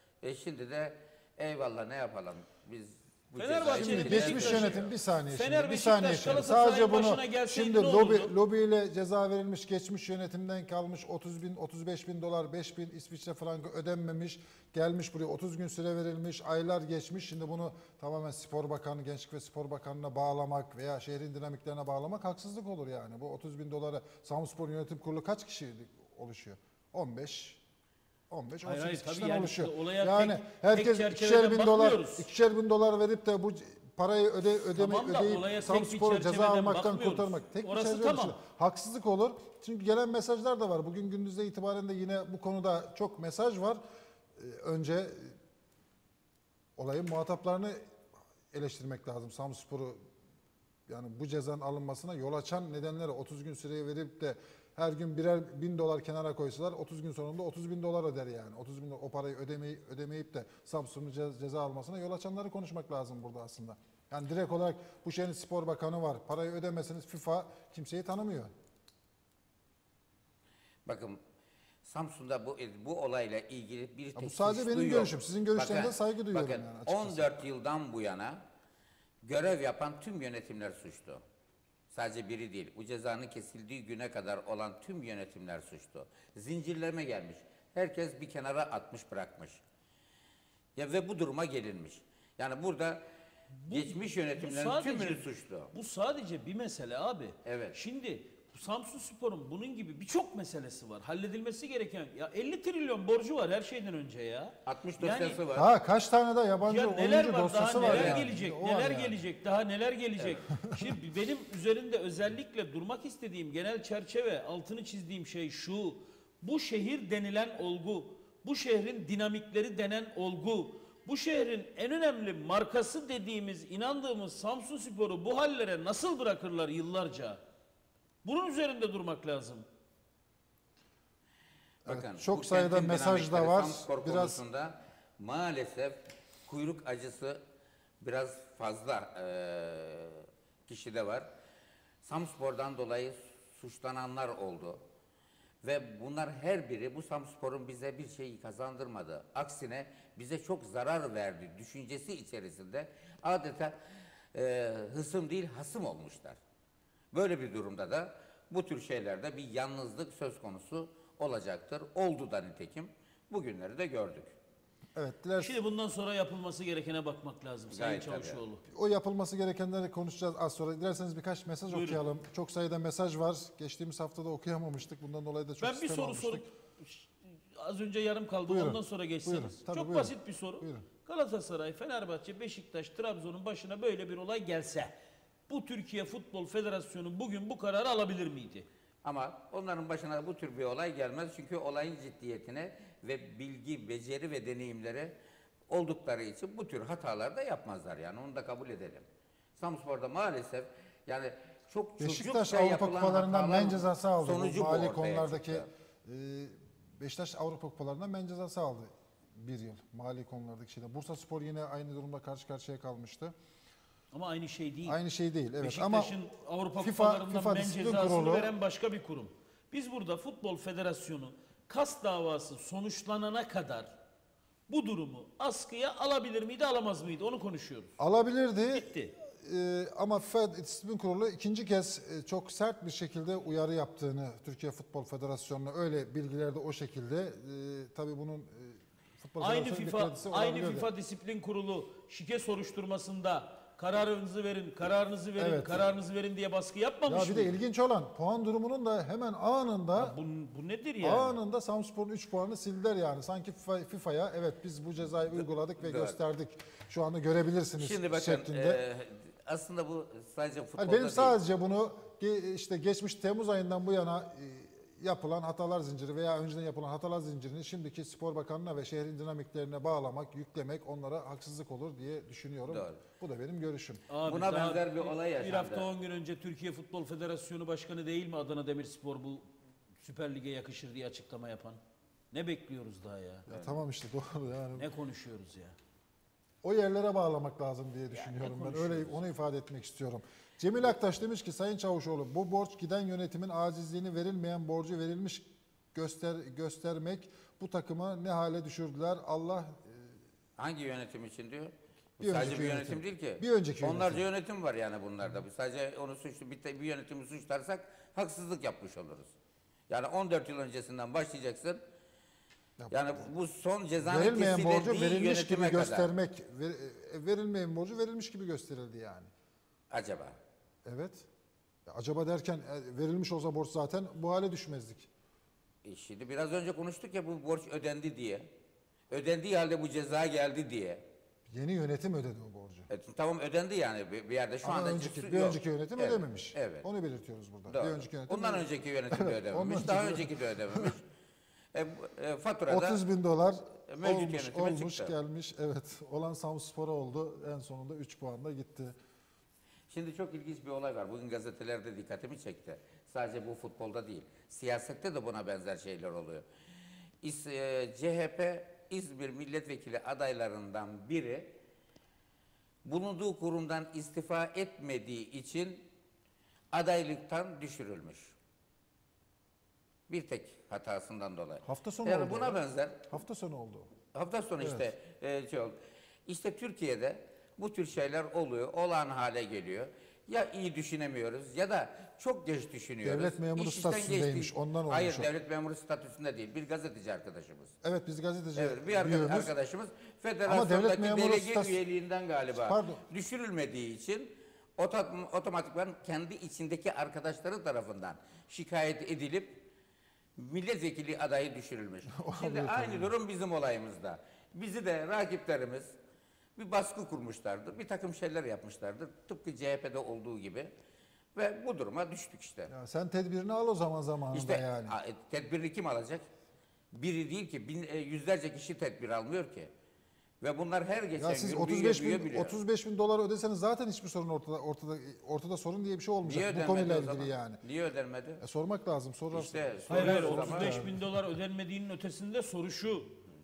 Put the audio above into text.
E şimdi de eyvallah ne yapalım biz cezayı Şimdi geçmiş yönetim bir saniye Fener, şimdi bir saniye şimdi. Sadece bunu şimdi lobi lobiyle ceza verilmiş geçmiş yönetimden kalmış 30 bin 35 bin dolar 5 bin İsviçre frangı ödenmemiş gelmiş buraya 30 gün süre verilmiş aylar geçmiş. Şimdi bunu tamamen spor bakanı gençlik ve spor bakanına bağlamak veya şehrin dinamiklerine bağlamak haksızlık olur yani. Bu 30 bin dolara Samspor yönetim kurulu kaç kişi oluşuyor? 15 15 Hayır, 18 hayır, tabii kişiden yani oluşuyor. olaya yani tek- tek herkes çerçeveden ikişer bin dolar ikişer bin dolar verip de bu parayı öde, ödeme, Tamam ödeyip tek bir Samspor'u ceza almaktan kurtarmak. Tek Orası bir çerçeve tamam. Haksızlık olur. Çünkü gelen mesajlar da var. Bugün gündüzde itibaren de yine bu konuda çok mesaj var. Ee, Önce olayın muhataplarını eleştirmek lazım. Samspor'u yani bu cezanın alınmasına yol açan nedenleri 30 gün süreye verip de her gün birer bin dolar kenara koysalar 30 gün sonunda 30 bin dolar öder yani. 30 bin o parayı ödemeyi, ödemeyip de Samsun'un ce- ceza almasına yol açanları konuşmak lazım burada aslında. Yani direkt olarak bu şehrin spor bakanı var. Parayı ödemesiniz FIFA kimseyi tanımıyor. Bakın Samsun'da bu bu olayla ilgili bir bu tek sadece suçlu benim yok. görüşüm. Sizin görüşlerinize saygı duyuyorum bakın, yani açıkçası. 14 yıldan bu yana görev yapan tüm yönetimler suçlu. Sadece biri değil. Bu cezanın kesildiği güne kadar olan tüm yönetimler suçlu. Zincirleme gelmiş. Herkes bir kenara atmış bırakmış. Ya ve bu duruma gelinmiş. Yani burada geçmiş yönetimlerin sadece- tümünü suçlu. Bu sadece bir mesele abi. Evet. Şimdi Samsun Spor'un bunun gibi birçok meselesi var. Halledilmesi gereken ya 50 trilyon borcu var her şeyden önce ya. 60 Yani- dosyası var. Ha kaç tane de yabancı Ya neler oyuncu var dosyası daha var neler yani. gelecek O var neler yani. gelecek daha neler gelecek. Şimdi benim üzerinde özellikle durmak istediğim genel çerçeve altını çizdiğim şey şu. Bu şehir denilen olgu, bu şehrin dinamikleri denen olgu, bu şehrin en önemli markası dediğimiz inandığımız Samsun Spor'u bu hallere nasıl bırakırlar yıllarca? Bunun üzerinde durmak lazım. Bakın, Evet, çok sayıda mesaj da var. Samspor Biraz- konusunda maalesef kuyruk acısı biraz fazla eee kişide var. Samspor'dan dolayı suçlananlar oldu. Ve bunlar her biri bu Samspor'un bize bir şey kazandırmadı. Aksine bize çok zarar verdi düşüncesi içerisinde adeta e, hısım değil hasım olmuşlar. Böyle bir durumda da bu tür şeylerde bir yalnızlık söz konusu olacaktır. Oldu da nitekim. Bugünleri de gördük. Evet dilerseniz Şimdi bundan sonra yapılması gerekene bakmak lazım Sayın Gayet tabii. Çavuşoğlu. o yapılması gerekenleri konuşacağız az sonra. Dilerseniz birkaç mesaj Buyurun. okuyalım. Çok sayıda mesaj var. Geçtiğimiz haftada okuyamamıştık. Bundan dolayı da çok Ben bir soru almıştık. sorup az önce yarım kaldı Buyurun. ondan sonra geçseniz. Buyurun. Tabii, Çok buyurun. basit bir soru. Buyurun. Galatasaray, Fenerbahçe, Beşiktaş, Trabzon'un başına böyle bir olay gelse bu Türkiye Futbol Federasyonu bugün bu kararı alabilir miydi? Ama onların başına bu tür bir olay gelmez. Çünkü olayın ciddiyetine ve bilgi, beceri ve deneyimlere oldukları için bu tür hatalar da yapmazlar. Yani onu da kabul edelim. Samspor'da maalesef yani çok Beşiktaş Avrupa Kupalarından men cezası aldı. Bu sonucu bu mali konulardaki çıktı. e, Beşiktaş Avrupa Kupalarından men cezası aldı bir yıl. Mali konulardaki şeyde. Bursa Spor yine aynı durumda karşı karşıya kalmıştı. Ama aynı şey değil. Aynı şey değil evet ama Beşiktaş'ın Avrupa FIFA- Kupalarından FIFA men cezasını Kurulu- veren başka bir kurum. Biz burada Futbol Federasyonu kas davası sonuçlanana kadar bu durumu askıya alabilir miydi alamaz mıydı onu konuşuyoruz. alabilirdi. Bitti. Ee, ama FIFA Disiplin Kurulu ikinci kez e, çok sert bir şekilde uyarı yaptığını Türkiye Futbol Federasyonu'na öyle bilgilerde o şekilde e, tabii bunun e, Futbol Aynı FIFA aynı. FIFA Disiplin Kurulu şike soruşturmasında kararınızı verin, kararınızı verin, Evet. kararınızı verin diye baskı yapmamış Ya bir de mıydı? ilginç olan puan durumunun da hemen anında Bu, bu nedir yani? Anında Samspor'un 3 puanını sildiler yani. Sanki FIFA- FIFA'ya evet biz bu cezayı uyguladık ve gösterdik. Şu anda görebilirsiniz Şimdi bakın şeklinde. e, aslında bu sadece futbolda Hani benim değil. sadece bunu ge- işte geçmiş Temmuz ayından bu yana e, yapılan hatalar zinciri veya önceden yapılan hatalar zincirini şimdiki Spor Bakanı'na ve şehrin dinamiklerine bağlamak, yüklemek onlara haksızlık olur diye düşünüyorum. Doğru. Bu da benim görüşüm. Abi Buna daha benzer bir olay yaşandı. Bir hafta 10 gün önce Türkiye Futbol Federasyonu Başkanı değil mi Adana Demirspor bu Süper Lig'e yakışır diye açıklama yapan? Ne bekliyoruz daha ya? Ya tamam işte doğru yani. Ne konuşuyoruz ya? O yerlere bağlamak lazım diye düşünüyorum ben. Öyle onu ifade etmek istiyorum. Cemil Aktaş demiş ki Sayın Çavuşoğlu bu borç giden yönetimin acizliğini verilmeyen borcu verilmiş göster göstermek bu takımı ne hale düşürdüler. Allah Hangi yönetim için diyor? Bu Bir sadece önceki bir yönetim. değil ki. Bir önceki Onlarca yönetim. var yani bunlarda. Bu sadece onu suçlu bir, bir yönetimi suçlarsak haksızlık yapmış oluruz. Yani 14 yıl öncesinden başlayacaksın. Ya Yani bu son cezanın verilmeyen borcu verilmiş gibi yönetime kadar. göstermek ver- e, verilmeyen borcu verilmiş gibi gösterildi yani. Acaba? Evet. Ya acaba derken e, verilmiş olsa borç zaten bu hale düşmezdik. E şimdi biraz önce konuştuk ya bu borç ödendi diye. Ödendiği halde bu ceza geldi diye. Yeni yönetim ödedi o borcu. E, tamam ödendi yani bir, bir yerde şu Ama anda önceki, bir yok. önceki yönetim Evet, ödememiş. Evet. Onu belirtiyoruz burada. Doğru. Bir önceki yönetim Ondan ödememiş. önceki yönetim de Evet, ödememiş. ondan Daha önceki- de ödememiş. e, e, faturada 30 bin dolar E, olmuş, olmuş çıktı. gelmiş. Evet olan Samspor'a oldu. En sonunda 3 puanla gitti. Şimdi çok ilginç bir olay var. Bugün gazetelerde dikkatimi çekti. Sadece bu futbolda değil. Siyasette de buna benzer şeyler oluyor. İs, e, CHP İzmir milletvekili adaylarından biri bulunduğu kurumdan istifa etmediği için adaylıktan düşürülmüş. Bir tek hatasından dolayı. Hafta sonu yani oldu buna ya. benzer Hafta sonu oldu. Hafta sonu işte e, şey oldu. İşte Türkiye'de bu tür şeyler oluyor, olağan hale geliyor. Ya iyi düşünemiyoruz ya da çok geç düşünüyoruz. Devlet memuru İş statüsündeymiş, geçti- ondan olmuş Hayır o. devlet memuru statüsünde değil. Bir gazeteci arkadaşımız. Evet biz gazeteci Evet, bir arkadaşımız devlet federasyondaki delege stas- üyeliğinden galiba Pardon. düşürülmediği için oto- otomatikman kendi içindeki arkadaşları tarafından şikayet edilip milletvekili adayı düşürülmüş. Şimdi aynı durum bizim olayımızda. Bizi de rakiplerimiz bir baskı kurmuşlardır. Bir takım şeyler yapmışlardır. Tıpkı CHP'de olduğu gibi. Ve bu duruma düştük işte. Ya sen tedbirini al o zaman zamanında İşte yani. e, tedbirini kim alacak? Biri değil ki bin, e, yüzlerce kişi tedbir almıyor ki. Ve bunlar her geçen Ya siz gün 35 büyüyor, bin, büyüyor. 35 bin dolar ödeseniz zaten hiçbir sorun ortada ortada ortada sorun diye bir şey Niye olmayacak bu ödenmedi konuyla ilgili yani. Niye ödenmedi? E, sormak lazım sorarsın. İşte Hayır hayır soruyoruz ama 35 bin dolar ödenmediğinin ötesinde soru şu.